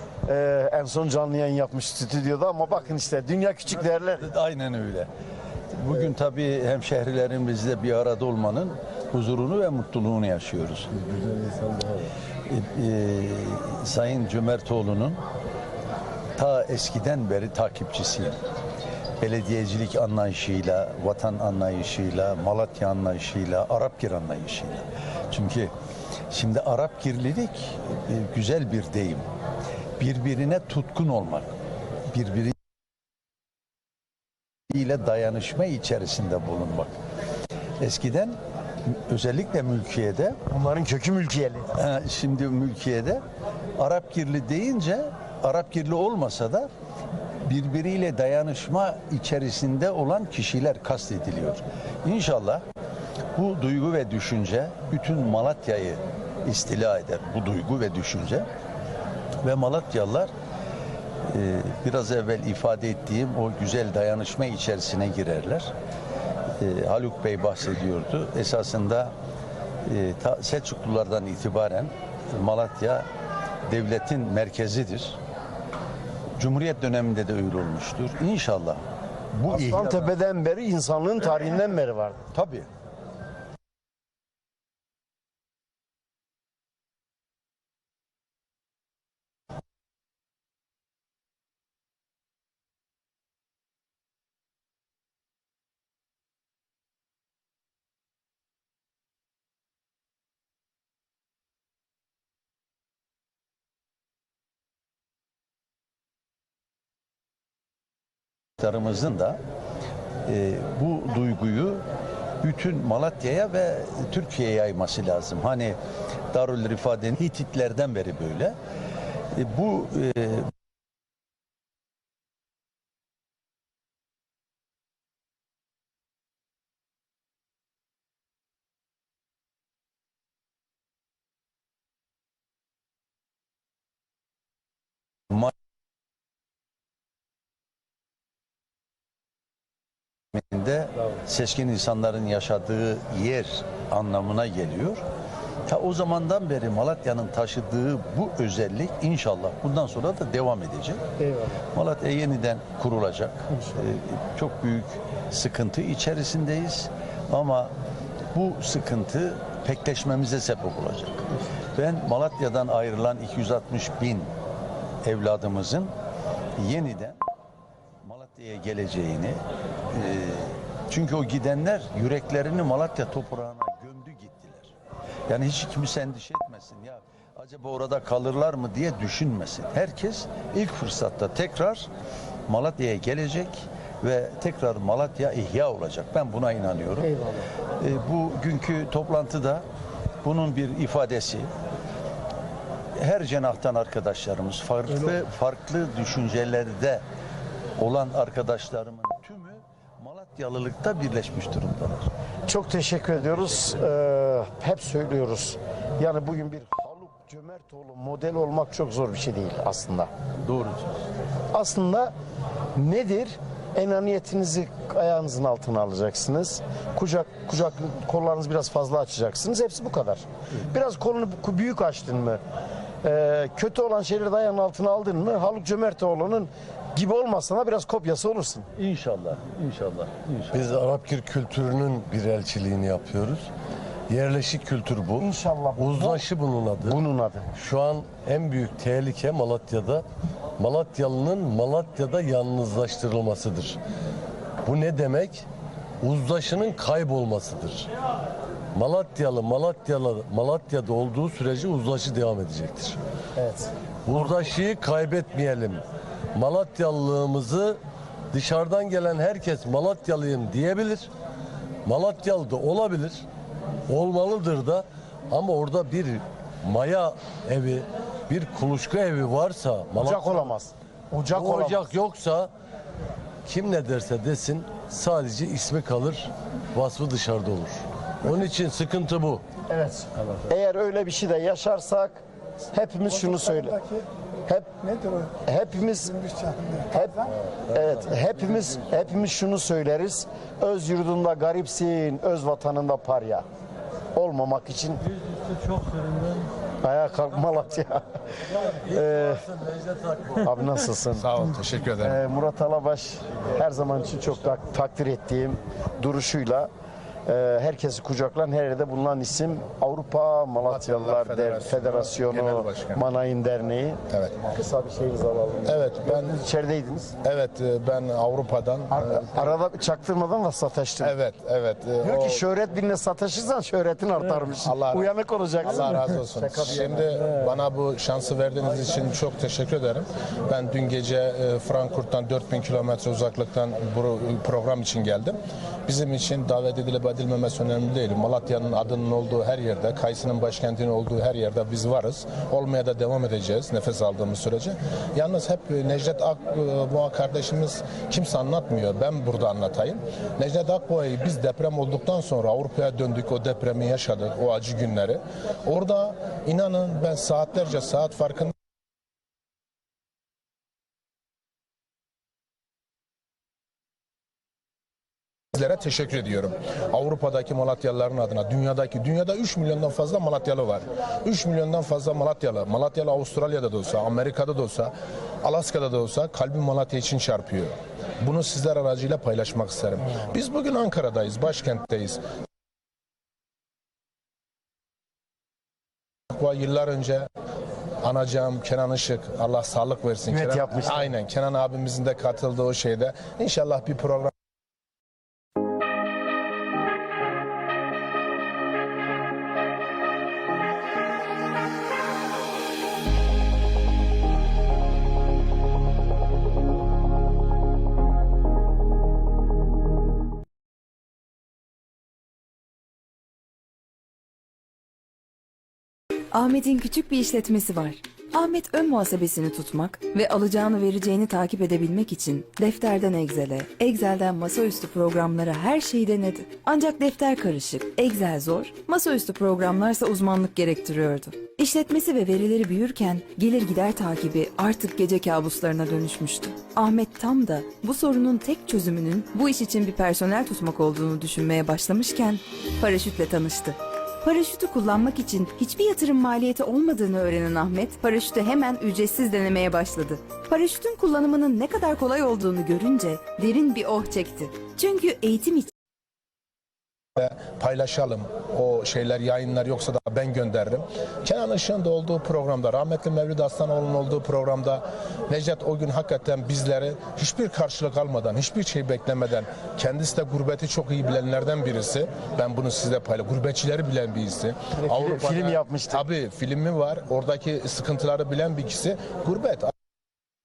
Ee, en son canlı yayın yapmış stüdyoda ama bakın işte dünya küçük değerler. Aynen öyle. Bugün tabii hemşehrilerimizle bir arada olmanın huzurunu ve mutluluğunu yaşıyoruz. Ee, e, Sayın Cömertoğlu'nun ta eskiden beri takipçisiyim. Belediyecilik anlayışıyla, vatan anlayışıyla, Malatya anlayışıyla, Arapgir anlayışıyla. Çünkü şimdi Arapgirlilik e, güzel bir deyim. Birbirine tutkun olmak, birbiri ile dayanışma içerisinde bulunmak. Eskiden özellikle mülkiyede, Bunların kökü mülkiyeli. şimdi mülkiyede Arapgirli deyince Arapgirli olmasa da birbiriyle dayanışma içerisinde olan kişiler kastediliyor. İnşallah bu duygu ve düşünce bütün Malatya'yı istila eder. Bu duygu ve düşünce ve Malatyalılar e, biraz evvel ifade ettiğim o güzel dayanışma içerisine girerler. E, Haluk Bey bahsediyordu. Esasında e, Selçuklulardan itibaren Malatya devletin merkezidir. Cumhuriyet döneminde de öyle olmuştur. İnşallah bu ihya... Aslantepe'den beri insanlığın tarihinden beri vardı. Tabii. Da e, bu duyguyu bütün Malatya'ya ve Türkiye'ye yayması lazım. Hani Darül Rifade'nin Hititlerden beri böyle. E, bu e, de seçkin insanların yaşadığı yer anlamına geliyor. Ta o zamandan beri Malatya'nın taşıdığı bu özellik inşallah bundan sonra da devam edecek. Eyvallah. Malatya yeniden kurulacak. Ee, çok büyük sıkıntı içerisindeyiz ama bu sıkıntı pekleşmemize sebep olacak. Ben Malatya'dan ayrılan 260 bin evladımızın yeniden Malatya'ya geleceğini çünkü o gidenler yüreklerini Malatya toprağına gömdü gittiler. Yani hiç kimse endişe etmesin ya acaba orada kalırlar mı diye düşünmesin. Herkes ilk fırsatta tekrar Malatya'ya gelecek ve tekrar Malatya ihya olacak. Ben buna inanıyorum. Eyvallah. E, bugünkü toplantıda bunun bir ifadesi her cenahtan arkadaşlarımız, farklı farklı düşüncelerde olan arkadaşlarımın tümü Malatyalılıkta birleşmiş durumdalar. Çok teşekkür ediyoruz. Ee, hep söylüyoruz. Yani bugün bir Haluk Cömertoğlu model olmak çok zor bir şey değil aslında. Doğru. Aslında nedir? Enaniyetinizi ayağınızın altına alacaksınız. Kucak kucak kollarınızı biraz fazla açacaksınız. Hepsi bu kadar. Biraz kolunu büyük açtın mı? ee, kötü olan şeyleri de altına aldın mı? Haluk Cömertoğlu'nun gibi olmazsan da biraz kopyası olursun. İnşallah, inşallah, inşallah. Biz Arapgir kültürünün bir elçiliğini yapıyoruz. Yerleşik kültür bu. İnşallah bu- Uzlaşı bunun adı. Bunun adı. Şu an en büyük tehlike Malatya'da Malatyalı'nın Malatya'da yalnızlaştırılmasıdır. Bu ne demek? Uzlaşının kaybolmasıdır. Malatyalı Malatyalı Malatya'da olduğu sürece uzlaşı devam edecektir. Evet. Uzlaşıyı kaybetmeyelim. Malatyalılığımızı dışarıdan gelen herkes Malatyalıyım diyebilir. Malatyalı da olabilir. Olmalıdır da ama orada bir maya evi, bir kuluçka evi varsa Ocak olamaz. Ocak olamaz. ocak yoksa kim ne derse desin sadece ismi kalır, vasfı dışarıda olur. Onun için sıkıntı bu. Evet. Eğer öyle bir şey de yaşarsak hepimiz şunu söyle. Hep Nedir o? hepimiz hep evet hepimiz hepimiz şunu söyleriz. Öz yurdunda garipsin, öz vatanında parya. Olmamak için Çok süründüm. ayağa kalk Malatya. Ee, abi nasılsın? Sağ ol, teşekkür ederim. Ee, Murat Alabaş her zaman için çok tak- takdir ettiğim duruşuyla herkesi kucaklayan her yerde bulunan isim Avrupa Malatyalılar Der- Federasyonu, Federasyonu Genel Başkanı. Manayın Derneği. Evet. Kısa bir şeyinizi alalım. Evet, ben İçerideydiniz. evet e, ben Avrupa'dan e, Arada çaktırmadan da sataştın. evet, evet. e, Diyor o- ki şöhret birine sataşırsan şöhretin artarmış. Allah- Uyanık olacaksın. Allah razı olsun. Şimdi bana bu şansı verdiğiniz için çok teşekkür ederim. Ben dün gece Frankfurt'tan 4000 kilometre uzaklıktan bu program için geldim. Bizim için davet edilip edilmemesi önemli değil. Malatya'nın adının olduğu her yerde, Kayısı'nın başkentinin olduğu her yerde biz varız. Olmaya da devam edeceğiz nefes aldığımız sürece. Yalnız hep e, Necdet Akboğa kardeşimiz kimse anlatmıyor. Ben burada anlatayım. Necdet Akboğa'yı biz deprem olduktan sonra Avrupa'ya döndük. O depremi yaşadık. O acı günleri. Orada inanın ben saatlerce saat farkında Sizlere teşekkür ediyorum. Avrupa'daki Malatyalıların adına, dünyadaki, dünyada 3 milyondan fazla Malatyalı var. 3 milyondan fazla Malatyalı. Malatyalı Avustralya'da da olsa, Amerika'da da olsa, Alaska'da da olsa kalbi Malatya için çarpıyor. Bunu sizler aracıyla paylaşmak isterim. Biz bugün Ankara'dayız, başkentteyiz. Yıllar önce anacığım Kenan Işık Allah sağlık versin. Evet, Kenan, yapmıştı. Aynen Kenan abimizin de katıldığı o şeyde. İnşallah bir program Ahmet'in küçük bir işletmesi var. Ahmet ön muhasebesini tutmak ve alacağını vereceğini takip edebilmek için defterden Excel'e, Excel'den masaüstü programlara her şeyi denedi. Ancak defter karışık, Excel zor, masaüstü programlarsa uzmanlık gerektiriyordu. İşletmesi ve verileri büyürken gelir gider takibi artık gece kabuslarına dönüşmüştü. Ahmet tam da bu sorunun tek çözümünün bu iş için bir personel tutmak olduğunu düşünmeye başlamışken paraşütle tanıştı. Paraşütü kullanmak için hiçbir yatırım maliyeti olmadığını öğrenen Ahmet, paraşütü hemen ücretsiz denemeye başladı. Paraşütün kullanımının ne kadar kolay olduğunu görünce derin bir oh çekti. Çünkü eğitim için paylaşalım. O şeyler yayınlar yoksa da ben gönderirim. Kenan Işık'ın da olduğu programda, rahmetli Mevlid Aslanoğlu'nun olduğu programda Necdet o gün hakikaten bizleri hiçbir karşılık almadan, hiçbir şey beklemeden kendisi de gurbeti çok iyi bilenlerden birisi. Ben bunu sizle paylaşıyorum. Gurbetçileri bilen birisi. film yapmıştı. Tabii filmi var. Oradaki sıkıntıları bilen bir kişi. Gurbet